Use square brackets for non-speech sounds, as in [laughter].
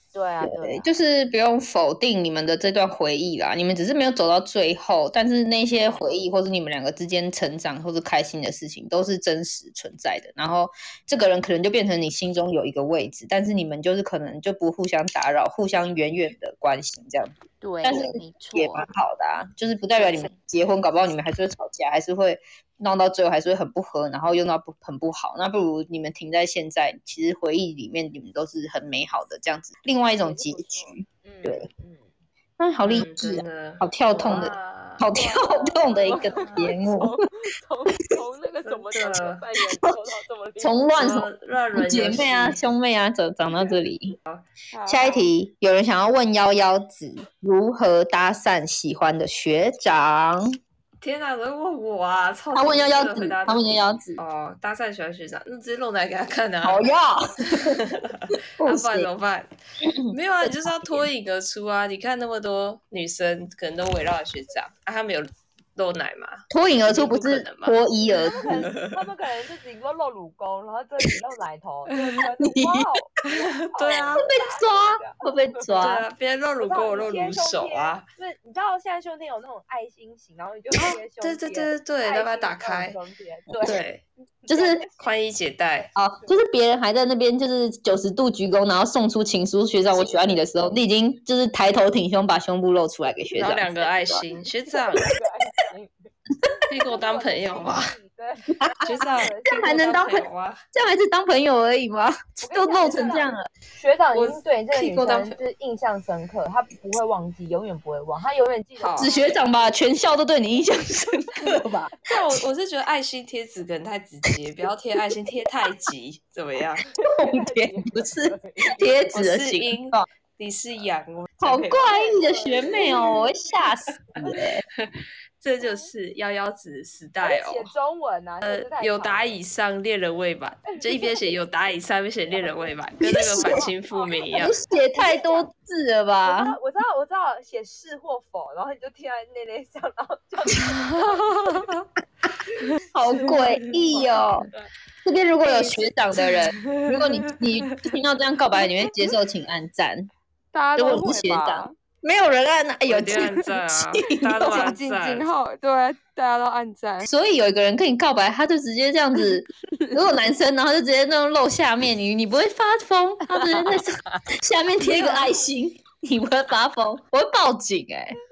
对啊，对对，啊，就是不用否定你们的这段回忆啦，你们只是没有走到最后，但是那些回忆或者你们两个之间成长或者开心的事情都是真实存在的。然后这个人可能就变成你心中有一个位置，但是你们就是可能就不互相打扰，互相远远的关心这样子对但是没错也蛮好的啊。就是不代表你们结婚，搞不好你们还是会吵架，还是会闹到最后还是会很不和，然后又闹不很不好。那不如你们停在现在，其实回忆里面你们都是很美好的这样子，另外一种对结是不错局。嗯对，嗯，那好励嗯志真啊，的，好跳痛的，哇好跳痛的一个节目，从从那个什么角真的色扮演说到这么厉害从乱乱乱伦游戏姐妹啊、兄妹啊，走长到这里。好下一题，有人想要问幺幺子如何搭讪喜欢的学长？天哪，怎么问我啊？超他问幺幺真的子回答，他问幺幺子，哦，搭讪喜欢学长，那直接弄来给他看啊！ [laughs] [laughs] 好呀，那不不然怎行，么办？没有啊，你就是要脱颖而出啊！你看那么多女生，可能都围绕着学长，啊，他们有露奶嘛？ [laughs] 脱颖而出不不可是能吧脱衣而出他，[laughs] 们可能他们可能就顶多露乳沟，然后这里露奶头，这里 [laughs] 露哇哦，对 [laughs] 啊，抓会 [laughs] 被对抓，啊，别人露乳我知道沟，我你露贴乳胸手贴啊！！就是你知道现在胸贴有那种爱心型，然后你就贴胸贴，对对对对对，爱要把它心打那种开，胸贴，[laughs] 对，对，就是宽衣解带，哦，就是别人还在那边就是九十度鞠躬，然后送出情书，学长我喜欢你的时候，你已经就是抬头挺胸，把胸部露出来给学然长后。两个 [laughs] 爱心，学长可以跟我当朋友吗？？对， [laughs] 学 [laughs] 长这样还能当朋友吗？这样还是当朋友而已吗？我都露跟你讲成这哦样了，学长我已经对这个可以女够当生就是印象深刻，他不会忘记，永远不会忘，他永远记得好她。子学长吧，全校都对你印象深 [laughs] 刻吧？ [laughs] 但我我是觉得爱心贴纸可能太直接，不要贴爱心，贴太极怎么 [laughs] 样？重点 [laughs] 不是贴纸的形状，你是羊，我好才可以怪异的学妹哦，我会吓死欸这就是幺幺子时她代在写哦。中文啊，真是太有强达了哎以上恋人未满，就一边写有达以上，一边写恋人未满，跟那个反清复明一 [laughs] 样你。写 [laughs] 太多字了吧？啊我知道，我知道，我知道，写是或否，然后你就贴在那那上，然后就好诡异哦！这边如果有学长的人，如 [laughs] 如果你你听到这样告白，你会接受，请按赞。大家如都果会你是学吧长，没有人按，哎呦有，点暗赞啊，大家都进暗进赞进，后，对，啊大家都暗赞。所以有一个人跟你告白，他就直接这样 [laughs] 子，如果男生，然后就直接那种露下面，你你不会发疯，他直接在 [laughs] 上下面贴一个爱心，你不会发疯，我会报警哎、